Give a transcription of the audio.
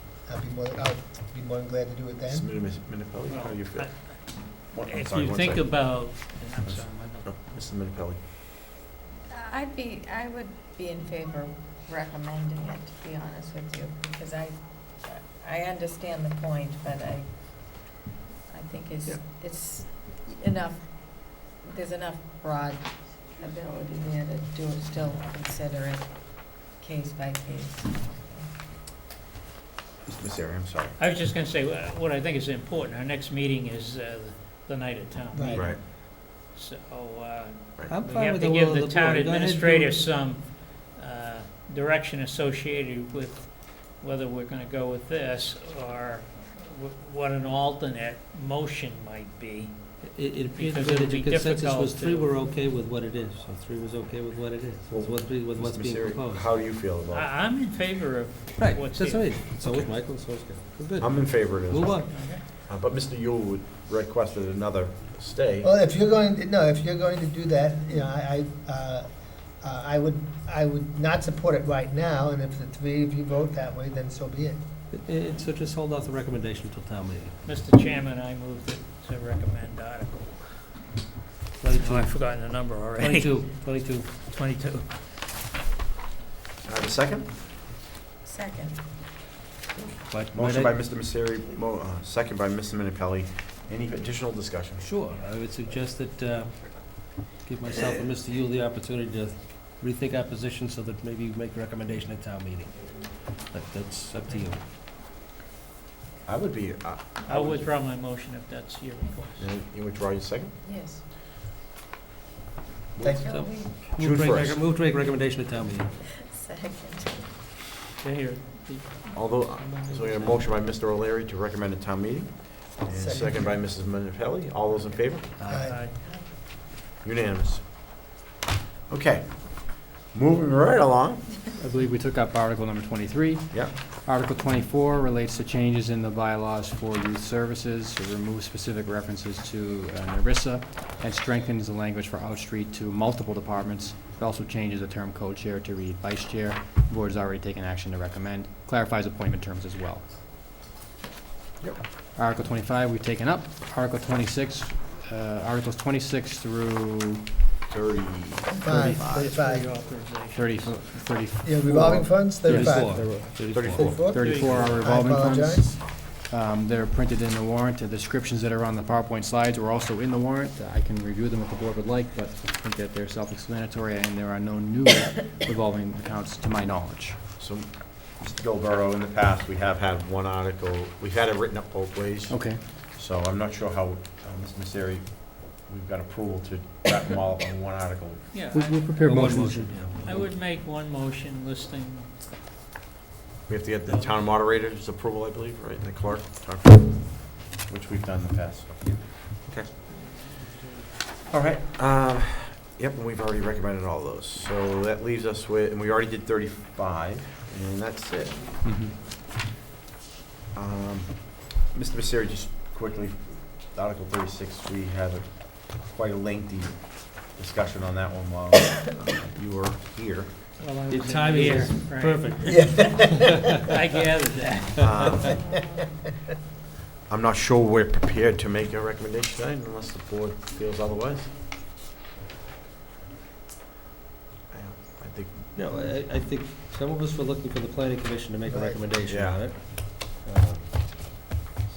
I'd be more, I'd be more than glad to do it then. Mrs. Minipelli, how do you feel? Well, One- I'm If sorry, you one think second. about, I'm sorry, my bad. Oh, Mrs. Minipelli. I'd be, I would be in favor of recommending it, to be honest with you, because I, I understand the point, but I, I think it's, Yeah. it's enough, there's enough broad ability there to do it, still consider it case by case. Ms. Zeri, I'm sorry. I was just going to say, wha- what I think is important, our next meeting is uh, the night of town Right. meeting. Right. So uh, I'm we fine have with to the give will of the the board. town Go ahead and do it. administrator some uh, direction associated with whether we're going to go with this or wh- what an alternate motion might be. It, it appears Because that it'd the be consensus difficult was three to- were okay with what it is, so three was okay with what it is, with what, three- with what's Mr. being Misery, proposed. Ah, How do you feel about I- I'm in favor of Right, what's that's here. right, so was Michael, so was Ken, we're it? good, I'm in favor of it as move well. on. Okay. Uh, But Mr. Yule would- requested another stay. Well, if you're going, to no, if you're going to do that, you know, I, I, uh, uh, I would, I would not support it right now, and if the three of you vote that way, then so be it. It- it- So just hold off the recommendation until town meeting. Mr. Chairman, I move that- to recommend Article, oh, I've Twenty-two, forgotten the number already. twenty-two, twenty-two. 22. Can I have a second? Second. But might Motion by I- Mr. Misery, mo- uh, second by Mr. Minipelli. Any additional discussion? Sure, I would suggest that, uh, give myself and Mr. Yule the opportunity to rethink our position so that maybe you make a recommendation at town meeting. But that's up to you. I would be, uh, I'll withdraw my motion if that's your request. you- you withdraw your second? Yes. Thank So- Shall we- June Move to make- 1st. Move to make recommendation at town meeting. Second. Okay, Here, Although, uh, so we have a motion by Mr. O'Leary to recommend a town meeting, and Second. second by Mrs. Minipelli. All those in favor? Aye. Aye. Unanimous. Okay, moving right along. I believe we took up Article number 23. Yep. Article 24 relates to changes in the bylaws for youth services, to remove specific references to uh, NERISA, and strengthens the language for outstreet to multiple departments. It also changes the term co-chair to read vice chair. The Board's already taken action to recommend, clarifies appointment terms as well. Yep. Article 25, we've taken up. Article 26, uh, Articles 26 through Thirty. Five, For your thirty-five. authorization. 30 34. Yeah, revolving funds, thirty-five. Thirty-four. Thirty-four are I revolving funds. apologize. Um, They're printed in the warrant. The descriptions that are on the PowerPoint slides are also in the warrant. I can review them if the board would like, but I think that they're self-explanatory, and there are no new revolving accounts to my knowledge. So, Mr. Gilberto, in the past, we have had one article, we've had it written up both ways. Okay. So I'm not sure how, uh, Mr. Misery, we've got approval to wrap them all up in one article. Yeah, We'll we'll prepare One motions. motion, yeah. I I would make one motion listing, We have to get the town moderator's approval, I believe, right, and the clerk, town- which we've done in the past. Okay. All right, um, yep, and we've already recommended all those. So that leaves us with, and we already did 35, and that's it. Mhm. Um, Mr. Misery, just quickly, Article 36, we had a- quite a lengthy discussion on that one while uh, you were here. well, I The was in timing here, is right. perfect. I gathered that. Um, I'm not sure we're prepared to make a recommendation tonight unless the board feels otherwise. I I think, No, I, I think some of us were looking for the planning commission to make a Right. recommendation Yeah. on it. Uh,